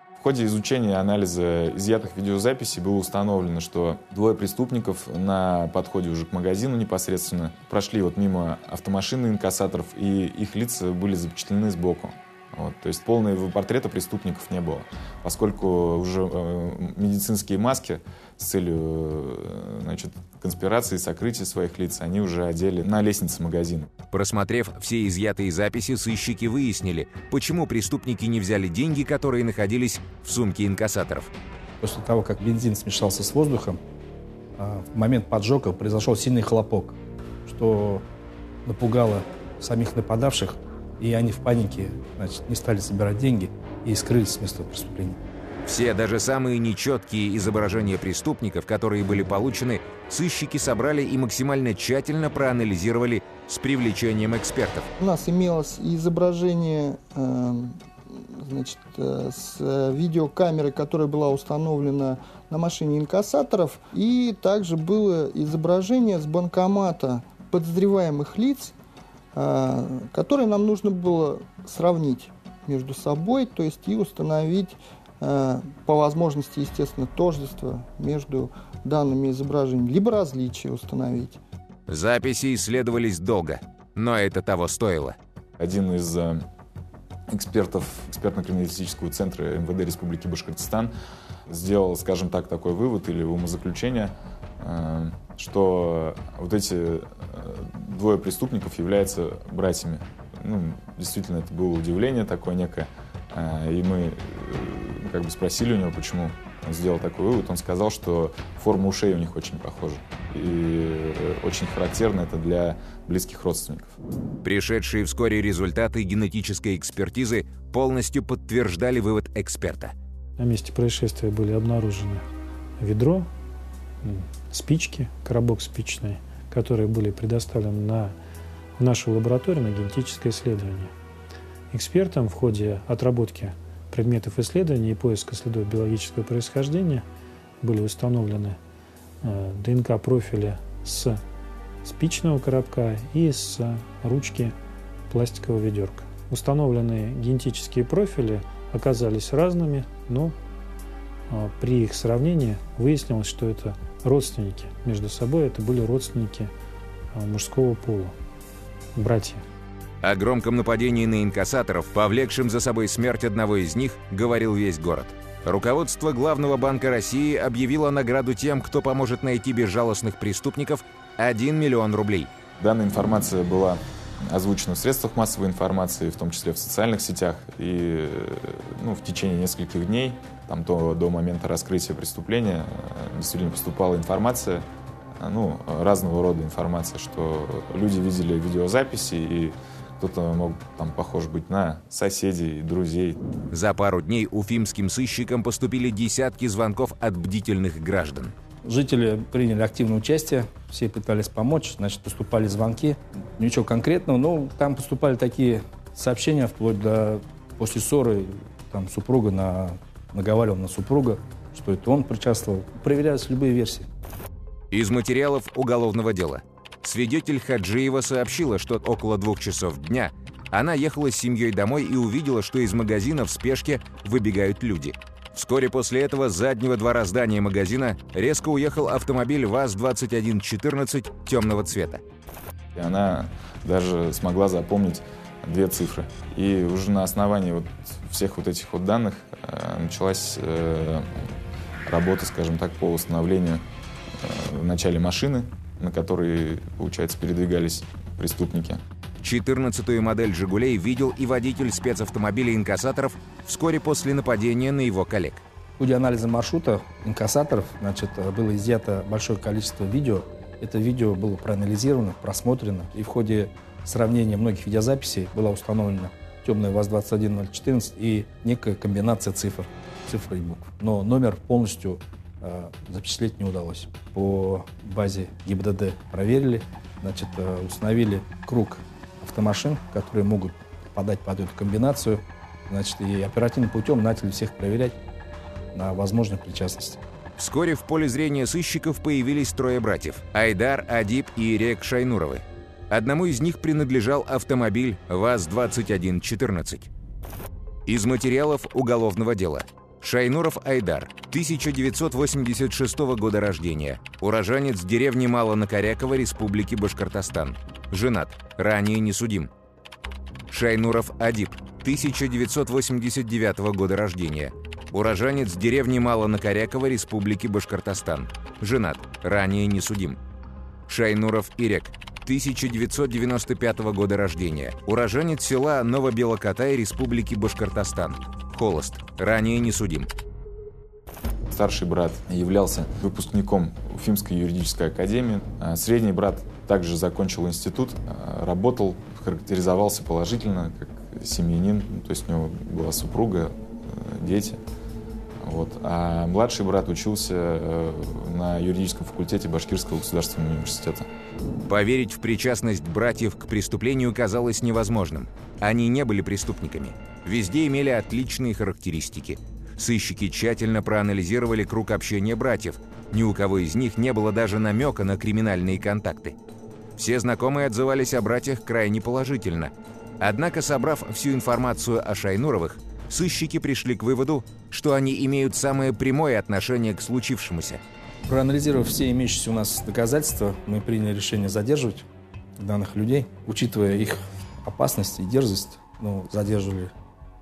В ходе изучения и анализа изъятых видеозаписей было установлено, что двое преступников на подходе уже к магазину непосредственно прошли вот мимо автомашины инкассаторов, и их лица были запечатлены сбоку. Вот, то есть полного портрета преступников не было, поскольку уже э, медицинские маски с целью э, значит, конспирации, сокрытия своих лиц, они уже одели на лестнице магазина. Просмотрев все изъятые записи, сыщики выяснили, почему преступники не взяли деньги, которые находились в сумке инкассаторов. После того, как бензин смешался с воздухом, а, в момент поджога произошел сильный хлопок, что напугало самих нападавших – и они в панике значит, не стали собирать деньги и скрылись с места преступления. Все, даже самые нечеткие изображения преступников, которые были получены, сыщики собрали и максимально тщательно проанализировали с привлечением экспертов. У нас имелось изображение э, значит, э, с видеокамеры, которая была установлена на машине инкассаторов, и также было изображение с банкомата подозреваемых лиц, которые нам нужно было сравнить между собой, то есть и установить а, по возможности, естественно, тождество между данными изображениями, либо различия установить. Записи исследовались долго, но это того стоило. Один из э, экспертов экспертно-криминалистического центра МВД Республики Башкортостан сделал, скажем так, такой вывод или умозаключение, э, что вот эти э, двое преступников являются братьями. Ну, действительно, это было удивление такое некое. Э, и мы как бы спросили у него, почему он сделал такой вывод. Он сказал, что форма ушей у них очень похожа. И очень характерно это для близких родственников. Пришедшие вскоре результаты генетической экспертизы полностью подтверждали вывод эксперта. На месте происшествия были обнаружены ведро, спички, коробок спичный, которые были предоставлены на нашу лабораторию на генетическое исследование. Экспертам в ходе отработки предметов исследования и поиска следов биологического происхождения были установлены э, ДНК-профили с спичного коробка и с ручки пластикового ведерка. Установленные генетические профили оказались разными, но при их сравнении выяснилось, что это родственники. Между собой это были родственники а, мужского пола, братья. О громком нападении на инкассаторов, повлекшем за собой смерть одного из них, говорил весь город. Руководство Главного банка России объявило награду тем, кто поможет найти безжалостных преступников, 1 миллион рублей. Данная информация была озвучена в средствах массовой информации, в том числе в социальных сетях. И ну, в течение нескольких дней, там, до, до момента раскрытия преступления, э, действительно поступала информация, ну, разного рода информация, что люди видели видеозаписи и кто-то мог там похож быть на соседей, друзей. За пару дней уфимским сыщикам поступили десятки звонков от бдительных граждан. Жители приняли активное участие, все пытались помочь, значит, поступали звонки. Ничего конкретного, но там поступали такие сообщения, вплоть до после ссоры, там супруга на, наговаривал на супруга, что это он причастствовал. Проверялись любые версии. Из материалов уголовного дела. Свидетель Хаджиева сообщила, что около двух часов дня она ехала с семьей домой и увидела, что из магазина в спешке выбегают люди. Вскоре после этого с заднего двора здания магазина резко уехал автомобиль ВАЗ-2114 темного цвета. И она даже смогла запомнить две цифры. И уже на основании вот всех вот этих вот данных э, началась э, работа, скажем так, по установлению э, в начале машины, на которой, получается, передвигались преступники. 14-ю модель «Жигулей» видел и водитель спецавтомобиля инкассаторов вскоре после нападения на его коллег. В ходе анализа маршрута инкассаторов значит, было изъято большое количество видео. Это видео было проанализировано, просмотрено. И в ходе сравнения многих видеозаписей была установлена темная ВАЗ-21014 и некая комбинация цифр, цифр и букв. Но номер полностью э, запечатлеть не удалось. По базе ГИБДД проверили, значит, э, установили круг автомашин, которые могут подать под эту комбинацию. Значит, и оперативным путем начали всех проверять на возможную причастность. Вскоре в поле зрения сыщиков появились трое братьев – Айдар, Адиб и Рек Шайнуровы. Одному из них принадлежал автомобиль ВАЗ-2114. Из материалов уголовного дела. Шайнуров Айдар, 1986 года рождения, уроженец деревни Мало-Накорякова, Республики Башкортостан. Женат, ранее не судим. Шайнуров Адиб, 1989 года рождения, уроженец деревни Мало-Накорякова, Республики Башкортостан. Женат, ранее не судим. Шайнуров Ирек, 1995 года рождения, уроженец села Новобелокотай, Республики Башкортостан. Холост, ранее не судим. Старший брат являлся выпускником Уфимской юридической академии. А средний брат также закончил институт, а, работал, характеризовался положительно, как семьянин, то есть у него была супруга, э, дети. Вот. А младший брат учился э, на юридическом факультете Башкирского государственного университета. Поверить в причастность братьев к преступлению казалось невозможным. Они не были преступниками. Везде имели отличные характеристики. Сыщики тщательно проанализировали круг общения братьев. Ни у кого из них не было даже намека на криминальные контакты. Все знакомые отзывались о братьях крайне положительно. Однако, собрав всю информацию о Шайнуровых, сыщики пришли к выводу, что они имеют самое прямое отношение к случившемуся. Проанализировав все имеющиеся у нас доказательства, мы приняли решение задерживать данных людей, учитывая их опасность и дерзость. Ну, задерживали